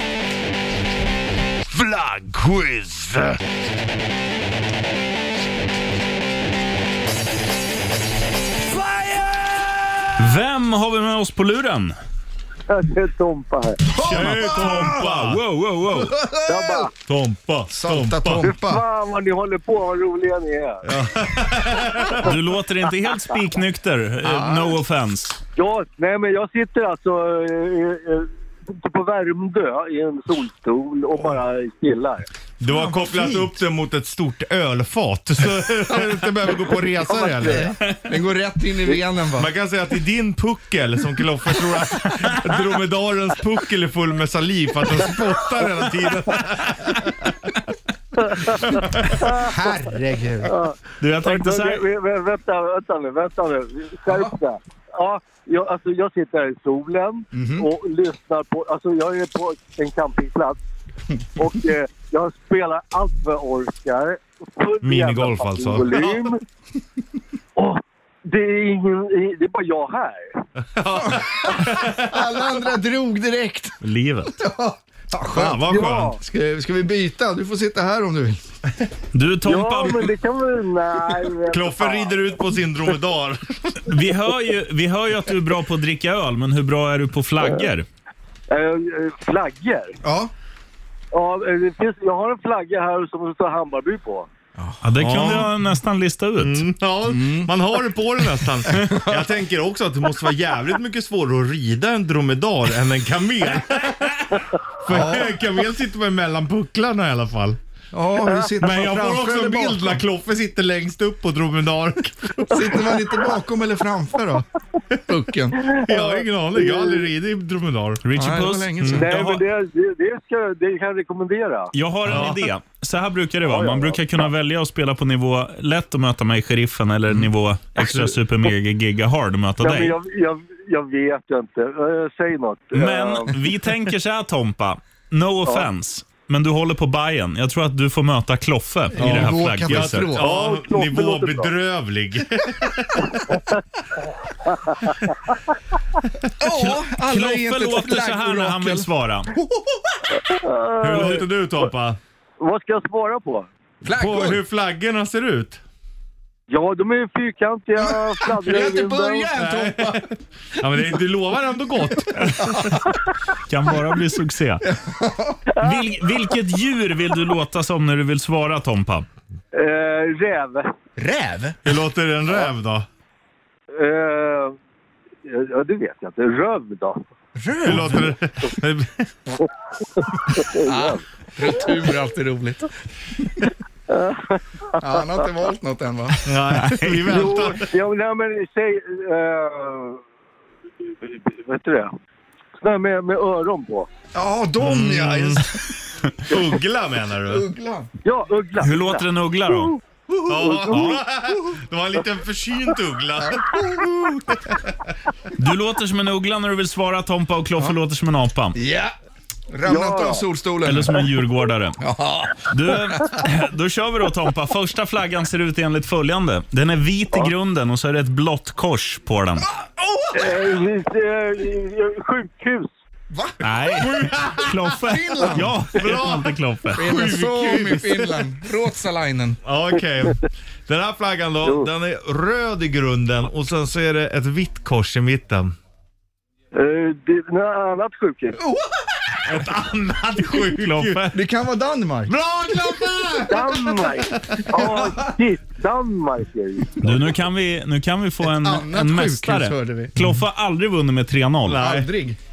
Flaggquiz! Vem har vi med oss på luren? Det är Tompa här. Tjena Tompa! Wow, wow, wow. Jag bara, Tompa, Salta Tompa. fan vad ni håller på, vad roliga ni är. Du låter inte helt spiknykter. Eh, No offense. Ja, nej men jag sitter alltså eh, eh, på Värmdö i en solstol och bara chillar. Du har kopplat upp den mot ett stort ölfat så du inte behöver gå på resa heller. Den går rätt in i venen va? Man kan säga att det är din puckel som Kloffe tror att dromedarens puckel är full med saliv för att den spottar hela tiden. Herregud. Du, jag tänkte så här. Vä- vä- Vänta, vänta nu, vänta nu. Skärp dig. Ja, jag, alltså, jag sitter här i solen Mhm. och lyssnar på... Alltså jag är på en campingplats och eh, jag spelar allt vad jag orkar. Full Minigolf jävla alltså. Volym. Och det är, ingen, det är bara jag här. Alla andra drog direkt. Livet. Ja, Fan vad skönt. Ska, ska vi byta? Du får sitta här om du vill. Du Ja, Tompa, men det kan väl... Nej, men- Kloffe rider ut på sin dromedar. vi hör, ju, vi hör ju att du är bra på att dricka öl, men hur bra är du på flaggor? Eh, eh, Flaggor? Ja. Ja, eh, det finns, jag har en flagga här som det står Hammarby på. Ja, det kunde jag nästan lista ut. Mm. Ja, Mm. man har det på det nästan. Jag tänker också att det måste vara jävligt mycket svårare att rida en dromedar än en kamel. För en kamel sitter med mellan pucklarna i alla fall. Ja, hur sitter Men man jag får framför också eller en bild bakom? när Kloffe sitter längst upp på dromedar. Sitter man lite bakom eller framför då? Pucken. Jag har ingen aning, jag har aldrig ridit dromedar. Richie Nej, det var Puss, länge sedan. Nej, jag har, men det, det, det, ska, det kan jag rekommendera. jag har en idé. Så här brukar det vara. ja, Man ja. brukar kunna välja att spela på nivå lätt och möta mig, sheriffen, eller Mm. nivå extra super mega giga hard och möta Ja, men dig. jag, jag, jag vet ju inte. Eh, säg något. Eh, Men vi tänker så här Tompa, no offense. Men du håller på Bayern. Jag tror att du får möta Kloffe i det här Nivå flaggquizet. katastrof. Ja, Kloffe nivå låter bra. bedrövlig. Ja, alla är Kloffe inte ett låter så här när han flaggorakel. vill svara. Hur låter du Tompa? vad ska jag svara på? På Flaggor. hur flaggorna ser ut? Ja, de är ju fyrkantiga. fladdrar Vi har i inte vinden. börjat än Tompa. Ja, men det, du lovar ändå gott. Kan bara bli succé. Vil, vilket djur vill du låta som när du vill svara Tompa? Eh, räv. Räv? Hur låter en räv då? Eh, ja, det vet jag inte. Röv då? Hur Röv? låter det? Retur är alltid roligt. Ja, han har inte valt något än va? Nej, vi Jo, väntar. ja, nej, men säg... Eh, vet du det? Sådär med, med öron på. Ja, de ja. Mm. Just Uggla menar du? Ugglan. Ja, uggla. Hur låter en uggla då? Ja, ja. Det var en liten försynt uggla. Du låter som en uggla när du vill svara Tompa och Kloffe låter som en apa. Ja. Ramla inte Ja. av solstolen. Eller som en djurgårdare. Ja. Du, då kör vi då Tompa. Första flaggan ser ut enligt följande. Den är vit i grunden och så är det ett blått kors på den. Eh, eh, sjukhus. Nej. Kloffe. Finland. Ja, det inte Kloffe. Det är som i Finland. Ruotsalainen. Ja, Okej. Den här flaggan då, Jo. den är röd i grunden och sen så är det ett vitt kors i mitten. Eh, det, något annat sjukhus. Oh. Ett annat sjukhus. Kloffe. Det kan vara Danmark. Bra Kloffe! Danmark! Ja, shit. Danmark är ju... Du, nu kan vi, nu kan vi få en, annat en sjukhus, mästare. hörde vi. Kloffe har aldrig vunnit med 3-0. Nej. Aldrig.